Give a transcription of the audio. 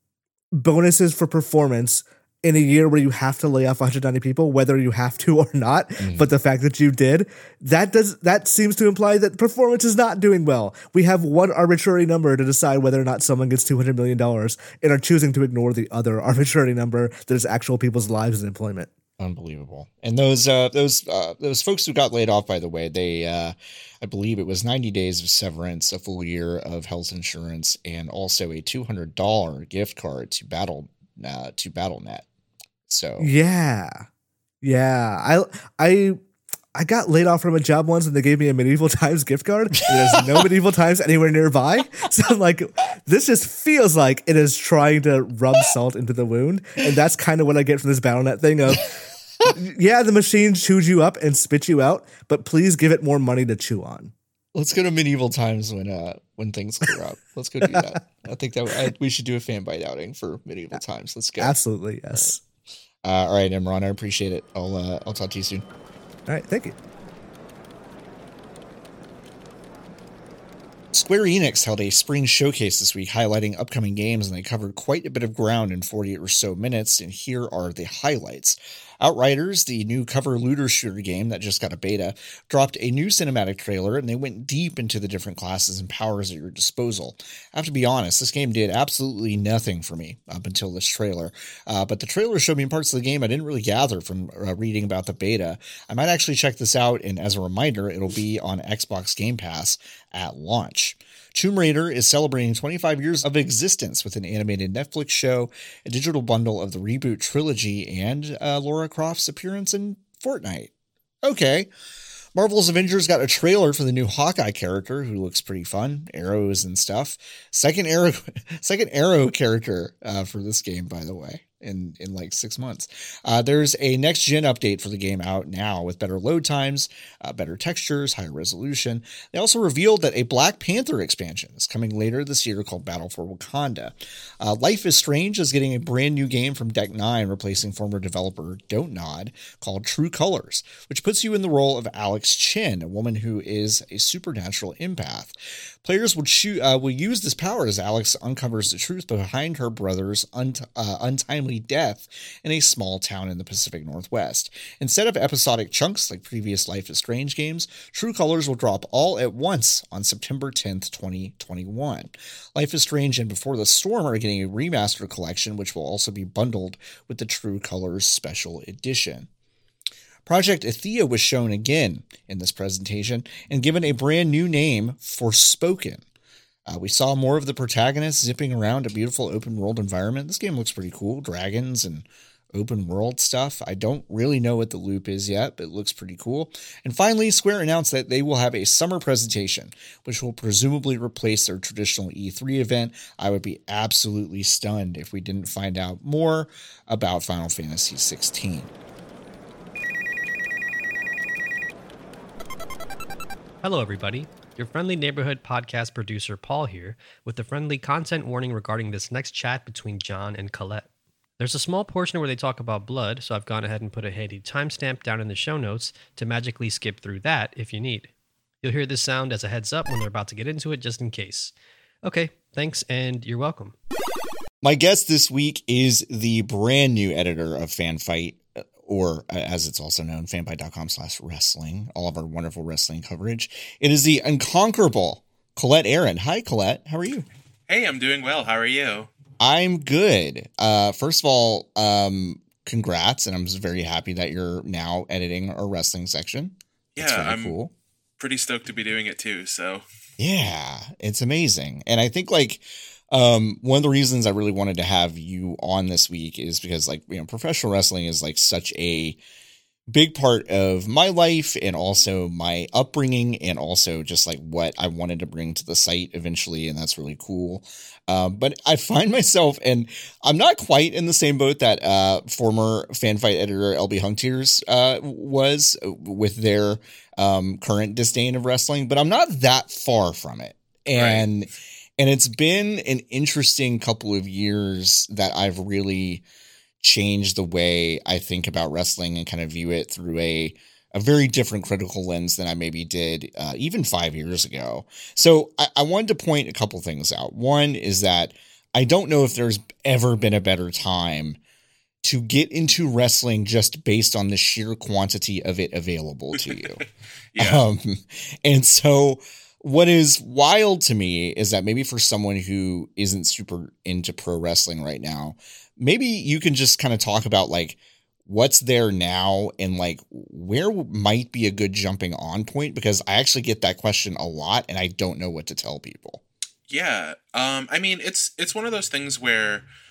bonuses for performance in a year where you have to lay off 190 people, whether you have to or not, mm. but the fact that you did, that does that seems to imply that performance is not doing well. We have one arbitrary number to decide whether or not someone gets 200 million dollars, and are choosing to ignore the other arbitrary number that is actual people's lives and employment. Unbelievable. And those uh, those uh, those folks who got laid off, by the way, they uh, I believe it was 90 days of severance, a full year of health insurance, and also a $200 gift card to Battle uh, to Battle.net. So yeah, yeah. I I I got laid off from a job once, and they gave me a Medieval Times gift card. And there's no Medieval Times anywhere nearby, so I'm like, this just feels like it is trying to rub salt into the wound, and that's kind of what I get from this Battle.net thing of. yeah, the machine chews you up and spits you out, but please give it more money to chew on. Let's go to medieval times when uh when things clear up. Let's go do that. I think that I, we should do a Fanbyte outing for medieval times. Let's go. Absolutely, yes. Uh, all right, Imran, I appreciate it. I'll uh, I'll talk to you soon. All right, thank you. Square Enix held a spring showcase this week highlighting upcoming games, and they covered quite a bit of ground in 48 or so minutes. And here are the highlights. Outriders, the new cover looter shooter game that just got a beta, dropped a new cinematic trailer and they went deep into the different classes and powers at your disposal. I have to be honest, this game did absolutely nothing for me up until this trailer. Uh, but the trailer showed me parts of the game I didn't really gather from uh, reading about the beta. I might actually check this out, and as a reminder, it'll be on Xbox Game Pass at launch. Tomb Raider is celebrating 25 years of existence with an animated Netflix show, a digital bundle of the reboot trilogy, and uh, Lara Croft's appearance in Fortnite. Okay. Marvel's Avengers got a trailer for the new Hawkeye character who looks pretty fun, arrows and stuff. Second arrow, second arrow character uh, for this game, by the way in in like six months. Uh, there's a next gen update for the game out now with better load times, uh, better textures, higher resolution. They also revealed that a Black Panther expansion is coming later this year called Battle for Wakanda. Uh, Life is Strange is getting a brand new game from Deck Nine, replacing former developer Don't Nod, called True Colors, which puts you in the role of Alex Chen, a woman who is a supernatural empath. Players will, shoot, uh, will use this power as Alex uncovers the truth behind her brother's un- uh, death in a small town in the Pacific Northwest. Instead of episodic chunks like previous Life is Strange games, True Colors will drop all at once on September 10th, 2021. Life is Strange and Before the Storm are getting a remastered collection, which will also be bundled with the True Colors Special Edition. Project Athia was shown again in this presentation and given a brand new name, Forspoken. Uh, we saw more of the protagonists zipping around a beautiful open world environment. This game looks pretty cool. Dragons and open world stuff. I don't really know what the loop is yet, but it looks pretty cool. And finally, Square announced that they will have a summer presentation, which will presumably replace their traditional E3 event. I would be absolutely stunned if we didn't find out more about Final Fantasy 16. Hello, everybody. Your friendly neighborhood podcast producer, Paul, here, with a friendly content warning regarding this next chat between John and Colette. There's a small portion where they talk about blood, so I've gone ahead and put a handy timestamp down in the show notes to magically skip through that if you need. You'll hear this sound as a heads up when they're about to get into it, just in case. Okay, thanks, and you're welcome. My guest this week is the brand new editor of Fanbyte, or uh, as it's also known, fanbyte.com slash wrestling, all of our wonderful wrestling coverage. It is the unconquerable Colette Arrand. Hi, Colette. How are you? Hey, I'm doing well. How are you? I'm good. Uh, first of all, um, congrats, and I'm just very happy that you're now editing our wrestling section. yeah, I'm cool. Pretty stoked to be doing it too. So yeah, it's amazing, and I think like um, one of the reasons I really wanted to have you on this week is because like you know professional wrestling is like such a big part of my life and also my upbringing and also just like what I wanted to bring to the site eventually and that's really cool. Um, but I find myself and I'm not quite in the same boat that uh, former Fanbyte editor LB Hungtears uh, was with their um, current disdain of wrestling, but I'm not that far from it. And right And it's been an interesting couple of years that I've really changed the way I think about wrestling and kind of view it through a a very different critical lens than I maybe did uh, even five years ago. So I, I wanted to point a couple things out. One is that I don't know if there's ever been a better time to get into wrestling just based on the sheer quantity of it available to you. Yeah. Um, and so what is wild to me is that maybe for someone who isn't super into pro wrestling right now, maybe you can just kind of talk about like what's there now and like where might be a good jumping on point because I actually get that question a lot and I don't know what to tell people. Yeah. Um I mean it's it's one of those things where